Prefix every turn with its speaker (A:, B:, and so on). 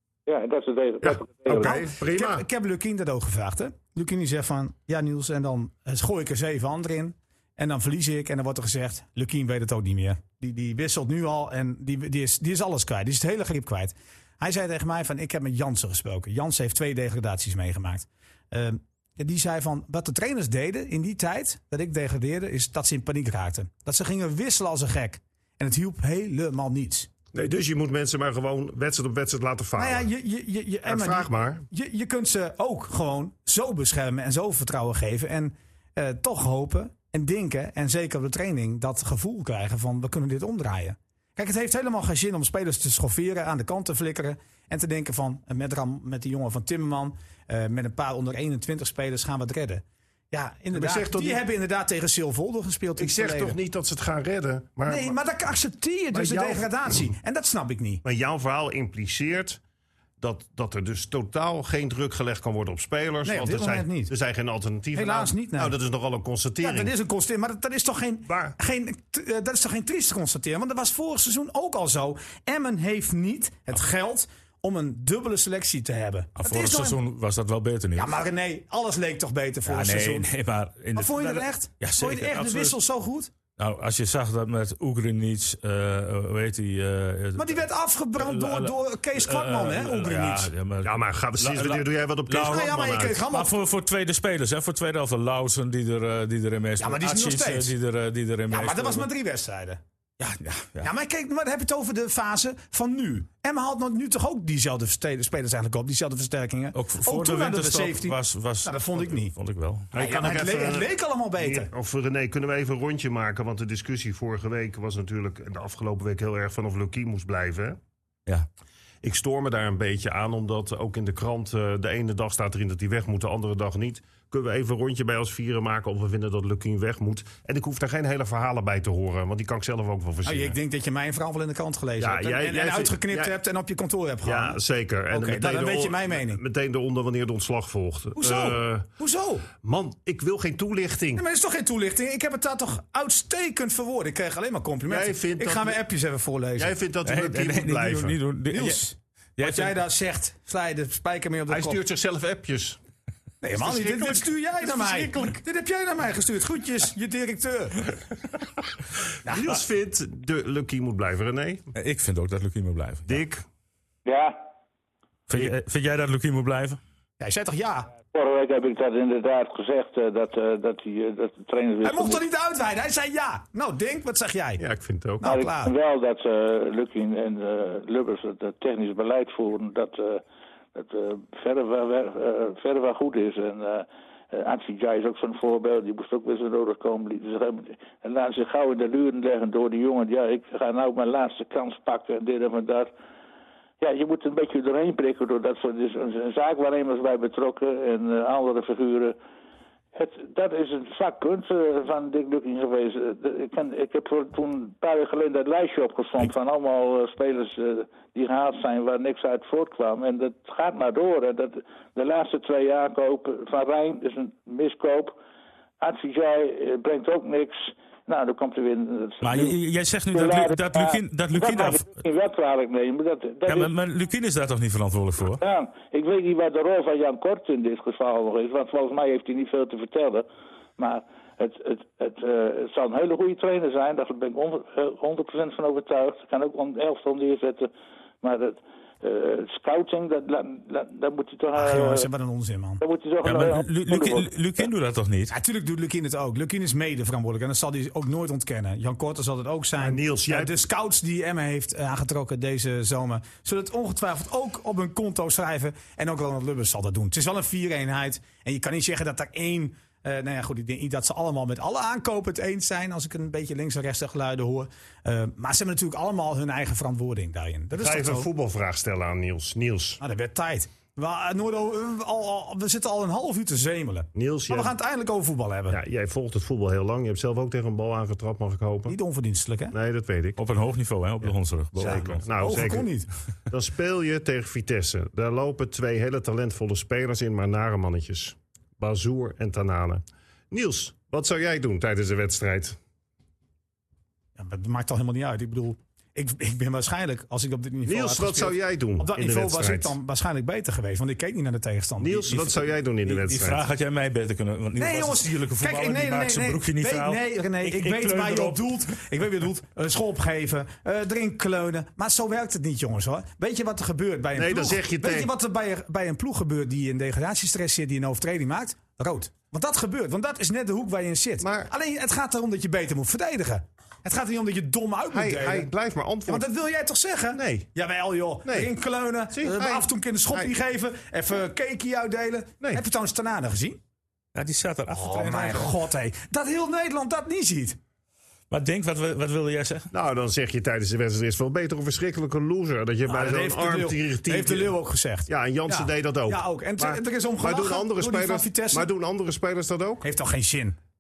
A: Ja, dat is het hele.
B: Ja,
A: dat is het hele.
B: oké.
C: Nou,
B: prima.
C: Ik heb, ik heb Lukien dat ook gevraagd. Hè? Lukien die zegt van, ja Niels, en dan eh, gooi ik er zeven anderen in. En dan verlies ik en dan wordt er gezegd, Lukien weet het ook niet meer. Die, die wisselt nu al en die, die, is, die is alles kwijt. Die is het hele griep kwijt. Hij zei tegen mij van, ik heb met Jansen gesproken. Jansen heeft twee degradaties meegemaakt. Ehm, en die zei van, wat de trainers deden in die tijd dat ik degradeerde, is dat ze in paniek raakten. Dat ze gingen wisselen als een gek. En het hielp helemaal niets.
B: Nee, dus je moet mensen maar gewoon wedstrijd op wedstrijd laten falen.
C: Nou ja, je, je, je, je, Emma,
B: Ah. vraag
C: die-
B: maar.
C: Je, je kunt ze ook gewoon zo beschermen en zo vertrouwen geven. En eh, toch hopen en denken. En zeker op de training dat gevoel krijgen van we kunnen dit omdraaien. Kijk, het heeft helemaal geen zin om spelers te schofferen, aan de kant te flikkeren. En te denken van eh, met, Ram, met die jongen van Timmerman, eh, met een paar onder 21 spelers gaan we het redden. Ja, inderdaad.
B: zeg toch
C: die
B: niet-
C: hebben inderdaad tegen Silvolde gespeeld. in
B: Ik
C: het
B: zeg
C: verleden.
B: toch niet dat ze het gaan redden. Maar,
C: Nee, maar dan accepteer je dus de
B: jouw-
C: degradatie. En dat snap ik niet.
B: maar jouw verhaal impliceert dat, dat er dus totaal geen druk gelegd kan worden op spelers.
C: Nee, op
B: want
C: dit
B: er zijn,
C: moment niet.
B: Er zijn geen alternatieven.
C: Helaas
B: Nou,
C: niet, nee.
B: Nou, dat is nogal een
C: Ja,
B: constatering.
C: dat is een constatering. Maar dat, dat is toch geen,
B: Waar?
C: geen, t- eh, dat is toch geen triest constateren? Want dat was vorig seizoen ook al zo. Emmen heeft niet het geld om een dubbele selectie te hebben.
D: Maar
C: Het
D: Ah, vorig
C: is nou-
D: seizoen was dat wel beter nu.
C: Ja, maar René, alles leek toch beter voor
D: Ja,
C: het
D: nee,
C: seizoen.
D: nee, maar... In
C: Maar
D: de-
C: vond je het echt?
D: Ja,
C: vond je
D: zeker,
C: het echt Dus de
D: absoluut.
C: wissel zo goed?
D: Nou, als je zag dat met Oegrinic, eh hoe heet die... eh,
C: Maar die werd afgebrand
D: La-
C: door,
D: la-
C: door Kees Kwakman,
D: eh,
C: hè?
D: eh,
C: Oegrinic.
D: Ja, ja, maar,
B: Ja, maar ga precies.
D: La- la-
B: doe jij wat op Kees
D: Nou,
C: Nou ja, maar
B: Kwakman
C: je
B: uit?
C: kreeg
D: maar
C: allemaal...
D: voor, voor tweede spelers, hè? Voor tweede helft, Lausen die, er, eh, die erin meespeelt.
C: maar die is nu nog
D: Atsic, eh,
C: steeds.
D: Die er, eh, die erin
C: Ja, maar dat
D: meespeelt.
C: was maar drie wedstrijden.
D: Ja, ja, ja.
C: Ja, maar kijk, maar dan heb je het over de fase van nu. En haalt nog nu toch ook diezelfde verste- spelers eigenlijk op, diezelfde versterkingen.
D: Ook voor de
C: toen hadden we
D: winterstop
C: 17.
D: was... was
C: Nou, dat vond ik niet.
D: Vond ik wel.
B: Hij
C: Ja,
B: kan
C: maar
B: ook
C: het,
B: even-
C: le- het leek allemaal beter.
B: Ja, Of René, kunnen we even een rondje maken? Want de discussie vorige week was natuurlijk en de afgelopen week heel erg van of Lucky moest blijven. hè?
D: Ja.
B: Ik stoor me daar een beetje aan, omdat ook in de krant eh, de ene dag staat erin dat hij weg moet, de andere dag niet. Kunnen we even een rondje bij ons vieren maken of we vinden dat Lucky weg moet? En ik hoef daar geen hele verhalen bij te horen, want die kan ik zelf ook wel
C: Oh,
B: verzinnen.
C: ik denk dat je mijn verhaal wel in de krant gelezen
B: Ja,
C: hebt. En,
B: jij-
C: en-
B: jij
C: en
B: vindt-
C: uitgeknipt
B: jij-
C: hebt en op je kantoor hebt gehaald.
B: ja, zeker. En
C: Oké,
B: meteen
C: nou, dan
B: eronder-
C: weet je mijn mening.
B: Meteen eronder wanneer de ontslag volgt.
C: Hoezo?
B: Eh,
C: Hoezo?
B: man, ik wil geen toelichting.
C: Nee, maar dat is toch geen toelichting? Ik heb het daar toch uitstekend verwoord. Ik kreeg alleen maar
B: Jij
C: complimenten.
B: vindt
C: Ik
B: dat
C: ga
B: we-
C: mijn appjes even voorlezen.
B: Jij vindt dat
D: Nee,
B: Lucky
D: nee, nee,
B: moet
D: niet doen,
B: blijven.
D: niet doen. Dit-
C: Niels,
D: jij-
C: Wat jij daar zegt, sla je de spijker mee op de
B: Hij
C: kop.
B: stuurt zichzelf appjes.
C: nee, helemaal niet. Dit, dit stuur jij naar mij. Dit heb jij naar mij gestuurd. Groetjes, je directeur.
B: Niels vindt de Lucky moet blijven. René,
D: Eh, Ik vind ook dat Lucie moet blijven.
B: Dick,
A: Ja,
D: Vind, je- eh, vind jij dat Lucie moet blijven?
C: Jij zei toch ja?
A: vorige week heb ik dat inderdaad gezegd, eh, dat, eh, dat, die, eh, dat de trainer...
C: Hij mocht er niet uitweiden. Hij zei ja. Nou, Dink, wat zeg jij?
B: ja, ik vind het ook.
C: Nou,
A: Maar ik
C: klaar.
A: vind wel dat eh Lukin en eh, Lubbers het eh, technisch beleid voeren dat, eh dat eh, verder, wel, wel- eh, verder wel goed is. En eh eh, Atsinjai is ook zo'n voorbeeld, die moest ook weer zo nodig komen. Die- die zeggen, En laat zich gauw in de luren leggen door die jongen. Ja, ik ga nou mijn laatste kans pakken en dit en dat. Ja, je moet een beetje doorheen prikken door dat soort. Dus een, een zaakwaarnemers bij betrokken en eh, andere figuren. Het, dat is het vakpunt eh, van Dick Lukking geweest. Eh, de- ik, ken- ik heb voor, toen een paar jaar geleden dat lijstje opgestond van allemaal eh, spelers eh, die gehaald zijn waar niks uit voortkwam. En dat gaat maar door. En dat, de laatste twee aankopen van Rijn is een miskoop. Advijay eh, brengt ook niks. Nou, dan komt er weer. een-
D: Maar j- j- jij zegt nu dat, Lu- dat Lucien, dat Lucien
A: dat
D: daar...
A: mag ik niet wel kwalijk nemen. Dat, dat
D: Ja,
A: is-
D: maar, maar Lucien is daar toch niet verantwoordelijk voor?
A: gedaan. Ik weet niet wat de rol van Jan Kort in dit geval nog is, want volgens mij heeft hij niet veel te vertellen. Maar het, het, het, eh, het zal een hele goede trainer zijn, daar ben ik on- eh, 100% van overtuigd. Ik kan ook een elftal neerzetten, maar het, eh, het scouting, dat, dat, dat, dat moet hij toch...
C: Ach,
A: eh,
C: jongens, wat een onzin, man.
A: dat moet hij toch
D: Ja,
A: een, eh,
D: maar Lu-
A: goede
D: Lucien
A: worden.
D: Lucien doet dat toch niet?
C: Natuurlijk doet Lukien het ook. Lukien is mede verantwoordelijk. En dat zal hij ook nooit ontkennen. Jan Korter zal het ook zijn.
B: Maar Niels, jij-
C: Eh, De scouts die Emma heeft eh, aangetrokken deze zomer... zullen het ongetwijfeld ook op hun konto schrijven. En ook Ronald Lubbers zal dat doen. Het is wel een vier-eenheid. En je kan niet zeggen dat er één... eh nou ja, goed, ik denk niet dat ze allemaal met alle aankopen het eens zijn... als ik een beetje links en rechts de geluiden hoor. Eh, maar ze hebben natuurlijk allemaal hun eigen verantwoording daarin. Dat is
B: Ga
C: toch
B: even
C: zo?
B: een voetbalvraag stellen aan Niels. Niels,
C: Nou, dat werd tijd. We, eh, Noordo, eh, al, al- we zitten al een half uur te zemelen.
B: Niels
C: Maar
B: jij,
C: we gaan het eindelijk over voetbal hebben.
B: ja, jij volgt het voetbal heel lang. Je hebt zelf ook tegen een bal aangetrapt, mag ik hopen?
C: Niet Oh, onverdienstelijk, hè?
B: Nee, dat weet ik.
D: Op een hoog niveau, hè? Op de Hondsrug.
B: Zeker. Nou,
C: Over
B: zeker.
C: Oh, kon niet.
B: Dan speel je tegen Vitesse. Daar lopen twee hele talentvolle spelers in, maar nare mannetjes. Bazoer en Tanane. Niels, wat zou jij doen tijdens de wedstrijd?
C: Ja, maar dat maakt al helemaal niet uit. Ik bedoel, ik, ik ben waarschijnlijk, als ik op dit niveau
B: Niels,
C: had
B: wat
C: gespeeld-
B: zou jij doen
C: Op dat
B: in de
C: niveau was ik
B: wedstrijd?
C: dan waarschijnlijk beter geweest, want ik keek niet naar de tegenstander.
B: Niels, wat zou jij doen in de
D: Die, die vraag
B: wedstrijd?
D: had jij mij beter kunnen... Want Niels
C: Nee,
D: was een
C: jongens.
D: sierlijke
C: Kijk,
D: voetballer,
C: nee, nee,
D: die maakt
C: nee.
D: zijn
C: nee,
D: broekje niet
C: nee,
D: vuil.
C: nee, René, ik, weet
D: kleun
C: waar je
D: erop.
C: op doelt. Ik weet wie doelt. Een schop geven, eh drink kleunen. Maar zo werkt het niet, jongens, hoor. Weet je wat er gebeurt bij een
B: Nee,
C: ploeg?
B: dan zeg je
C: weet je
B: tegen-
C: wat er bij, bij een ploeg gebeurt die in degradatiestress zit, die een overtreding maakt? Rood. Want dat gebeurt, want dat is net de hoek waar je in zit.
B: Maar-
C: Alleen, het gaat erom dat je beter moet verdedigen. Het gaat er niet om dat je dom uit moet
B: Hij,
C: delen.
B: hij blijft maar
C: Ja, maar
B: antwoorden.
C: dat wil jij toch zeggen?
B: Nee.
C: Jawel joh,
B: Nee.
C: in kleunen,
B: Zie,
C: eh,
B: hij-
C: af en toe een keer een schop
B: hij-
C: niet geven, even cakeie uitdelen.
B: Nee.
C: Heb je trouwens Tanane gezien?
D: Ja, die staat daar achter.
C: Oh mijn god, hé. Dat heel Nederland dat niet ziet.
D: Maar denk, wat, we- wat wilde jij zeggen?
B: Nou, dan zeg je tijdens de wedstrijd is het wel beter een verschrikkelijke loser. Dat je
C: Nou, dat
B: bij
C: heeft,
B: zo'n arm
C: de Leeuw,
B: tegen
C: heeft de Leeuw ook gezegd.
B: Ja, en Jansen deed dat ook.
C: Ja, ook. En t-
B: Maar-
C: er is om
B: Maar
C: gelachen
B: doen, andere
C: door die van
B: spelers,
C: Vitesse.
B: maar doen andere spelers dat ook?
C: Heeft toch geen zin?